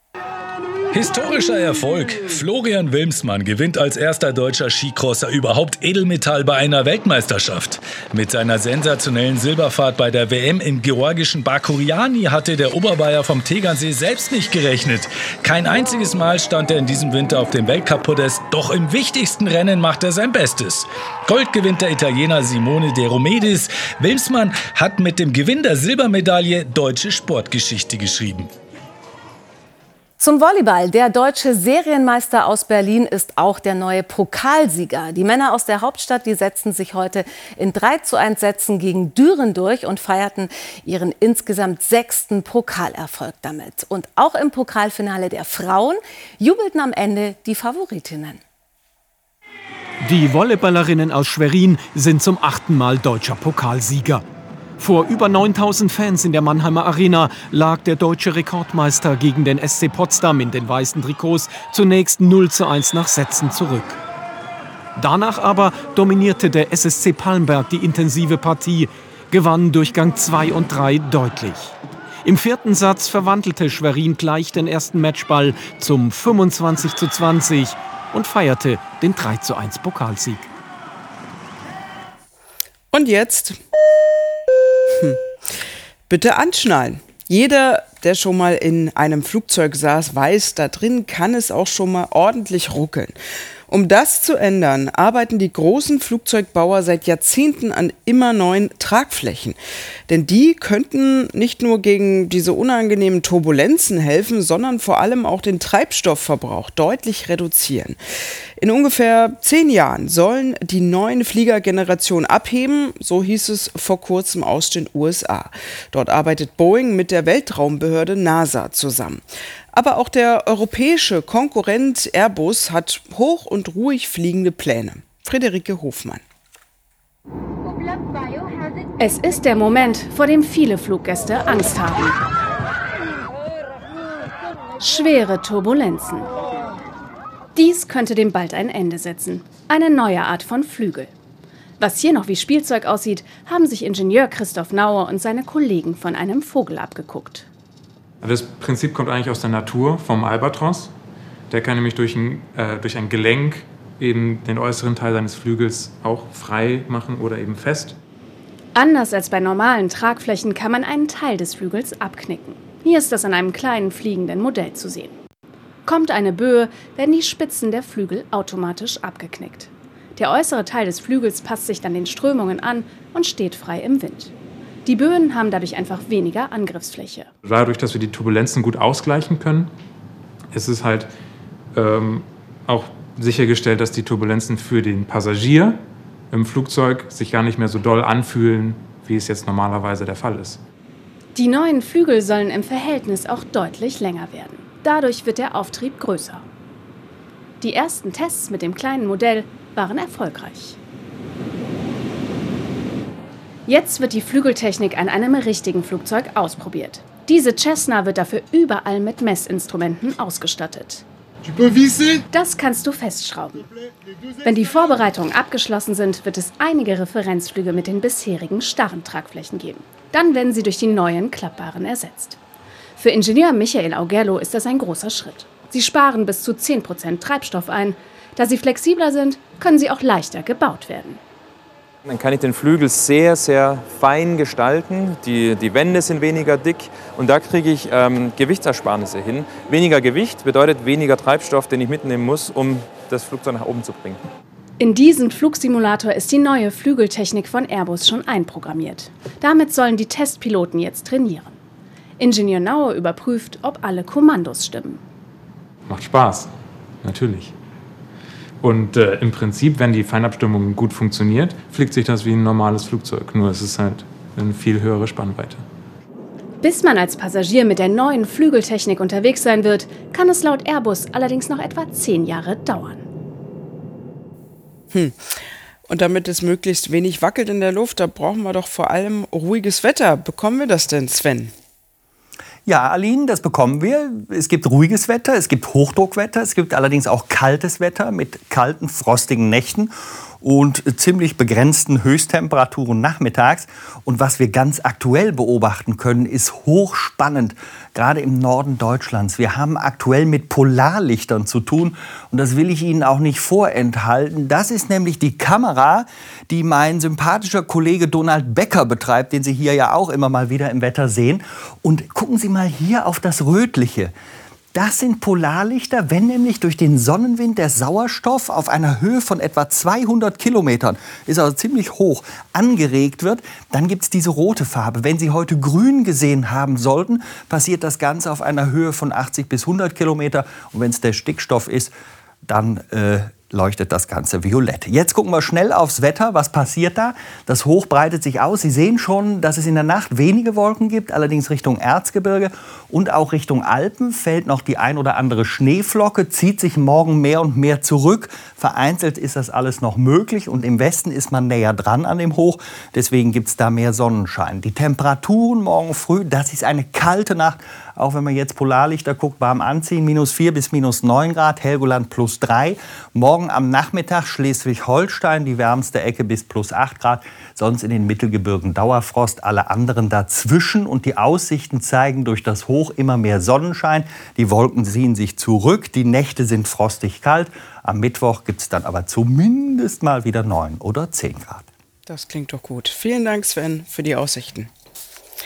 Historischer Erfolg. Florian Wilmsmann gewinnt als erster deutscher Skicrosser überhaupt Edelmetall bei einer Weltmeisterschaft. Mit seiner sensationellen Silberfahrt bei der WM im georgischen Bakuriani hatte der Oberbayer vom Tegernsee selbst nicht gerechnet. Kein einziges Mal stand er in diesem Winter auf dem Weltcup-Podest, doch im wichtigsten Rennen macht er sein Bestes. Gold gewinnt der Italiener Simone De Romedis. Wilmsmann hat mit dem Gewinn der Silbermedaille deutsche Sportgeschichte geschrieben. Zum Volleyball. Der deutsche Serienmeister aus Berlin ist auch der neue Pokalsieger. Die Männer aus der Hauptstadt, die setzten sich heute in 3 zu 1 Sätzen gegen Düren durch und feierten ihren insgesamt sechsten Pokalerfolg damit. Und auch im Pokalfinale der Frauen jubelten am Ende die Favoritinnen. Die Volleyballerinnen aus Schwerin sind zum achten Mal deutscher Pokalsieger. Vor über 9000 Fans in der Mannheimer Arena lag der deutsche Rekordmeister gegen den SC Potsdam in den weißen Trikots zunächst 0 zu 1 nach Sätzen zurück. Danach aber dominierte der SSC Palmberg die intensive Partie, gewann Durchgang 2 und 3 deutlich. Im vierten Satz verwandelte Schwerin gleich den ersten Matchball zum 25 zu 20 und feierte den 3 zu 1 Pokalsieg. Und jetzt hm. Bitte anschnallen. Jeder, der schon mal in einem Flugzeug saß, weiß, da drin kann es auch schon mal ordentlich ruckeln. Um das zu ändern, arbeiten die großen Flugzeugbauer seit Jahrzehnten an immer neuen Tragflächen. Denn die könnten nicht nur gegen diese unangenehmen Turbulenzen helfen, sondern vor allem auch den Treibstoffverbrauch deutlich reduzieren. In ungefähr zehn Jahren sollen die neuen Fliegergenerationen abheben, so hieß es vor kurzem aus den USA. Dort arbeitet Boeing mit der Weltraumbehörde NASA zusammen. Aber auch der europäische Konkurrent Airbus hat hoch und ruhig fliegende Pläne. Friederike Hofmann. Es ist der Moment, vor dem viele Fluggäste Angst haben. Schwere Turbulenzen. Dies könnte dem bald ein Ende setzen. Eine neue Art von Flügel. Was hier noch wie Spielzeug aussieht, haben sich Ingenieur Christoph Nauer und seine Kollegen von einem Vogel abgeguckt. Das Prinzip kommt eigentlich aus der Natur, vom Albatros. Der kann nämlich durch ein, äh, durch ein Gelenk eben den äußeren Teil seines Flügels auch frei machen oder eben fest. Anders als bei normalen Tragflächen kann man einen Teil des Flügels abknicken. Hier ist das an einem kleinen fliegenden Modell zu sehen. Kommt eine Böe, werden die Spitzen der Flügel automatisch abgeknickt. Der äußere Teil des Flügels passt sich dann den Strömungen an und steht frei im Wind. Die Böen haben dadurch einfach weniger Angriffsfläche. Dadurch, dass wir die Turbulenzen gut ausgleichen können, ist es halt ähm, auch sichergestellt, dass die Turbulenzen für den Passagier im Flugzeug sich gar nicht mehr so doll anfühlen, wie es jetzt normalerweise der Fall ist. Die neuen Flügel sollen im Verhältnis auch deutlich länger werden. Dadurch wird der Auftrieb größer. Die ersten Tests mit dem kleinen Modell waren erfolgreich. Jetzt wird die Flügeltechnik an einem richtigen Flugzeug ausprobiert. Diese Cessna wird dafür überall mit Messinstrumenten ausgestattet. Das kannst du festschrauben. Wenn die Vorbereitungen abgeschlossen sind, wird es einige Referenzflüge mit den bisherigen starren Tragflächen geben. Dann werden sie durch die neuen klappbaren ersetzt. Für Ingenieur Michael Augerlo ist das ein großer Schritt. Sie sparen bis zu 10% Treibstoff ein. Da sie flexibler sind, können sie auch leichter gebaut werden. Dann kann ich den Flügel sehr, sehr fein gestalten. Die, die Wände sind weniger dick und da kriege ich ähm, Gewichtsersparnisse hin. Weniger Gewicht bedeutet weniger Treibstoff, den ich mitnehmen muss, um das Flugzeug nach oben zu bringen. In diesen Flugsimulator ist die neue Flügeltechnik von Airbus schon einprogrammiert. Damit sollen die Testpiloten jetzt trainieren. Ingenieur Nauer überprüft, ob alle Kommandos stimmen. Macht Spaß, natürlich. Und äh, im Prinzip, wenn die Feinabstimmung gut funktioniert, fliegt sich das wie ein normales Flugzeug. Nur es ist halt eine viel höhere Spannweite. Bis man als Passagier mit der neuen Flügeltechnik unterwegs sein wird, kann es laut Airbus allerdings noch etwa zehn Jahre dauern. Hm. Und damit es möglichst wenig wackelt in der Luft, da brauchen wir doch vor allem ruhiges Wetter. Bekommen wir das denn, Sven? Ja, Aline, das bekommen wir. Es gibt ruhiges Wetter, es gibt Hochdruckwetter, es gibt allerdings auch kaltes Wetter mit kalten, frostigen Nächten und ziemlich begrenzten Höchsttemperaturen nachmittags. Und was wir ganz aktuell beobachten können, ist hochspannend, gerade im Norden Deutschlands. Wir haben aktuell mit Polarlichtern zu tun und das will ich Ihnen auch nicht vorenthalten. Das ist nämlich die Kamera, die mein sympathischer Kollege Donald Becker betreibt, den Sie hier ja auch immer mal wieder im Wetter sehen. Und gucken Sie mal hier auf das Rötliche. Das sind Polarlichter, wenn nämlich durch den Sonnenwind der Sauerstoff auf einer Höhe von etwa 200 Kilometern, ist also ziemlich hoch, angeregt wird, dann gibt es diese rote Farbe. Wenn Sie heute grün gesehen haben sollten, passiert das Ganze auf einer Höhe von 80 bis 100 Kilometer. Und wenn es der Stickstoff ist, dann äh, leuchtet das Ganze violett. Jetzt gucken wir schnell aufs Wetter. Was passiert da? Das Hoch breitet sich aus. Sie sehen schon, dass es in der Nacht wenige Wolken gibt, allerdings Richtung Erzgebirge und auch Richtung Alpen fällt noch die ein oder andere Schneeflocke, zieht sich morgen mehr und mehr zurück. Vereinzelt ist das alles noch möglich und im Westen ist man näher dran an dem Hoch. Deswegen gibt es da mehr Sonnenschein. Die Temperaturen morgen früh, das ist eine kalte Nacht. Auch wenn man jetzt Polarlichter guckt, warm anziehen, minus 4 bis minus 9 Grad, Helgoland plus 3. Morgen am Nachmittag Schleswig-Holstein, die wärmste Ecke bis plus 8 Grad. Sonst in den Mittelgebirgen Dauerfrost, alle anderen dazwischen. Und die Aussichten zeigen durch das Hoch immer mehr Sonnenschein. Die Wolken ziehen sich zurück, die Nächte sind frostig kalt. Am Mittwoch gibt es dann aber zumindest mal wieder 9 oder 10 Grad. Das klingt doch gut. Vielen Dank, Sven, für die Aussichten.